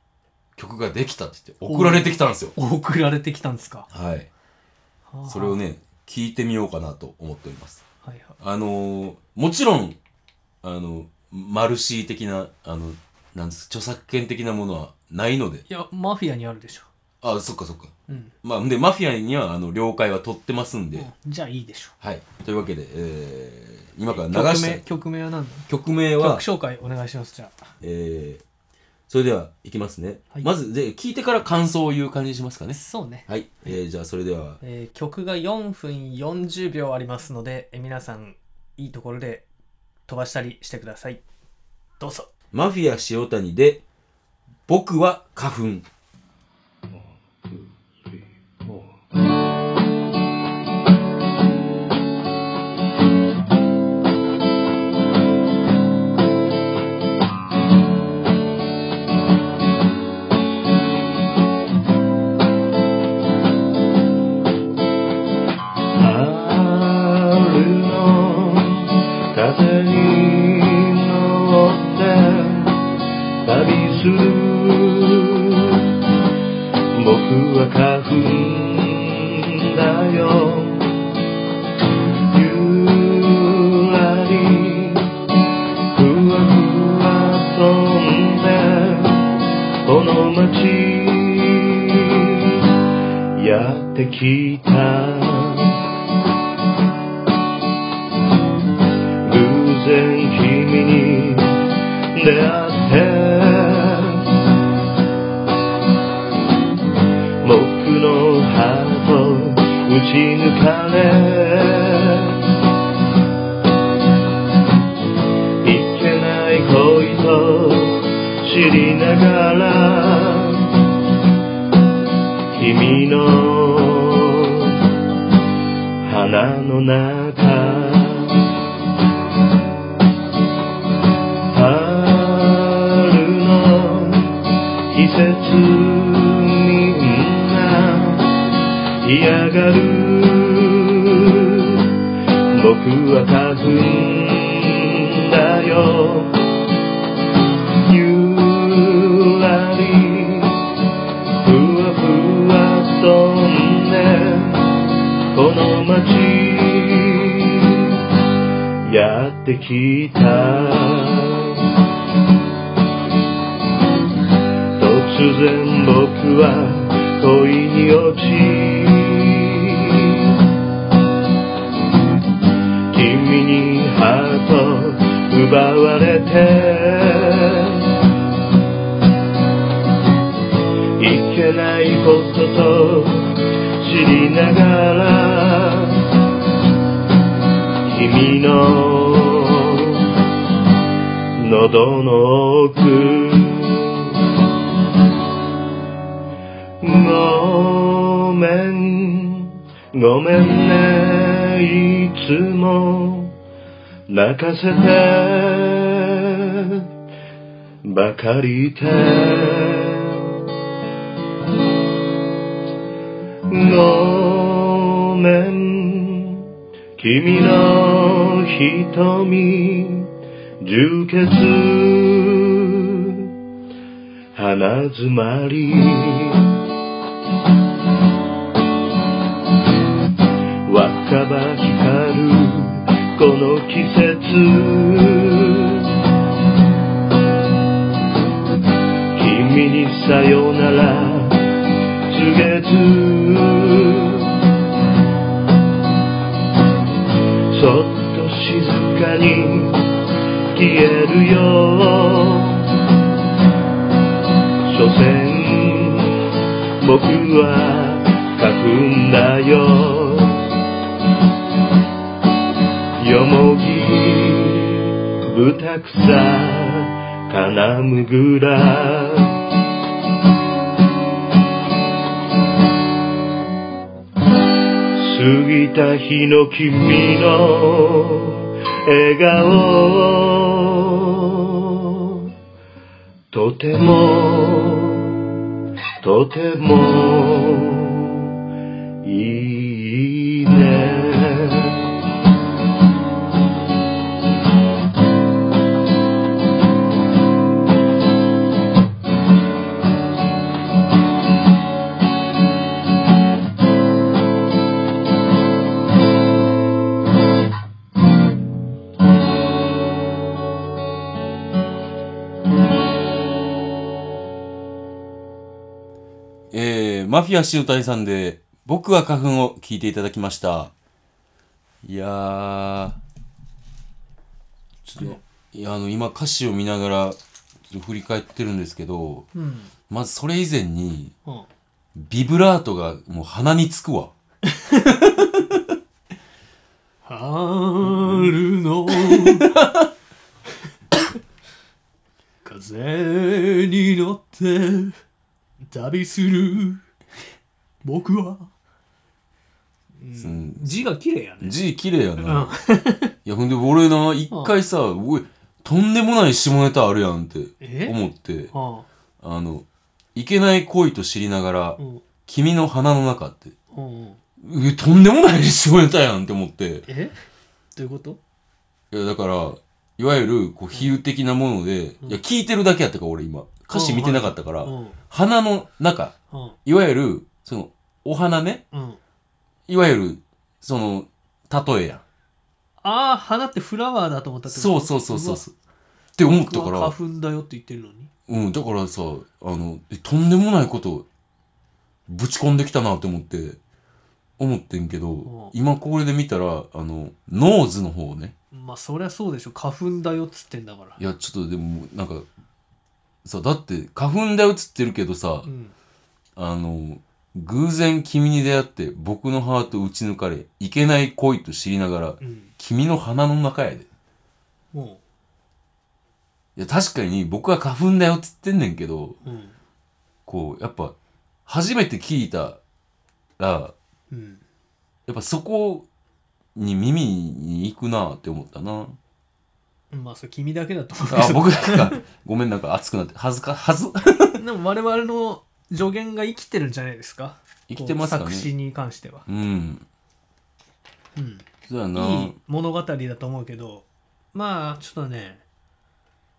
曲ができたって言って送られてきたんですよ。送られてきたんですかはい。はあそれをね、聞いてみようかなと思っております。はいはいあのーもちろん、あの、マルシー的な、あの、なんです著作権的なものはないので。いやマフィアにあるでしょあ、そっかそっか。うんまあ、で、マフィアには、あの、了解は取ってますんで。うんじゃあいいでしょはい。というわけで、えー、今から流曲し名た曲名は何だ曲名は、曲紹介お願いしますじゃあえー、それでは、いきますね。はいまず、で、聞いてから感想を言う感じにしますかね。そうね、はい。えー、じゃあ、それでは、えー曲が4分40秒ありますので、えー皆さんいいところで飛ばしたりしてくださいどうぞマフィア塩谷で、僕は花粉。春の風に乗って旅する僕は花粉だよゆらりふわふわ飛んでこの街やってきた偶然君に出会って僕のハート打ち抜かれりながら君の花の中春の季節みんな嫌がる僕は花粉だよゆらりふわふわ飛んでこの街やってきた突然僕は恋に落ち君にハート奪われていけないことと知りながら君の喉の奥ごめん、ごめんね、いつも泣かせてばかりいて。ごめん、君の瞳、充血、鼻づまり。若葉光るこの季節君にさよなら告げずそっと静かに消えるよ所詮僕は花粉だよよもぎ、ブタクサ、カナムグラ。過ぎた日の君の笑顔。とても、とても、いいね。えー、マフィア塩谷さんで、僕は花粉を聞いていただきました。いやー、ちょっと、いや、あの、今歌詞を見ながら、ちょっと振り返ってるんですけど、うん。まずそれ以前に、うんビブラートがもう鼻につくわ。春の風に乗って旅する僕は、ん字が綺麗やね。字綺麗やうな。ん、いや、ほんで俺な、一回さ、おい、とんでもない下ネタあるやんってえ思って、ああの、いけない恋と知りながらあ、う、ん君の鼻の中って、うんうん、え、とんでもない下ネタやんって思って。えどういうこといや、だから、いわゆる、こう、比喩的なもので、うんいや、聞いてるだけやったから、俺今。歌詞見てなかったかうら、ん鼻の中、うんいわゆる、その、お花ね、うんいわゆる、その、例えやん。ああ、花ってフラワーだと思ったってそうそうそうそうそう。って思っただかから。花ら、粉だよって言ってるのに。うん、だからさ、あの、えとんでもないこと、ぶち込んできたなって思って、思ってんけうんど、今これで見たら、あの、ノーズの方ね、まあ、そりゃそうでしょ。花粉だよっつってんだからい。や、ちょっとでも、なんか、さ、だって、花粉で映ってるけどさ、うん、あの、偶然君に出会って、僕のハート打ち抜かれ、いけない恋と知りながら、うん、君の鼻の中やで。もいや、確かに僕は花粉だよって言ってんねんけど、うんこう、やっぱ、初めて聞いたら、うんやっぱそこに耳に行くなって思ったな。まあそれ君だけだと思うけど あ、僕なんか、ごめんなんか熱くなって、恥ずか、はずでも我々の助言が生きてるんじゃないですか生きてますかこう作ね。詞に関しては、うん。うん、そうやな。いい物語だと思うけどまあちょっとね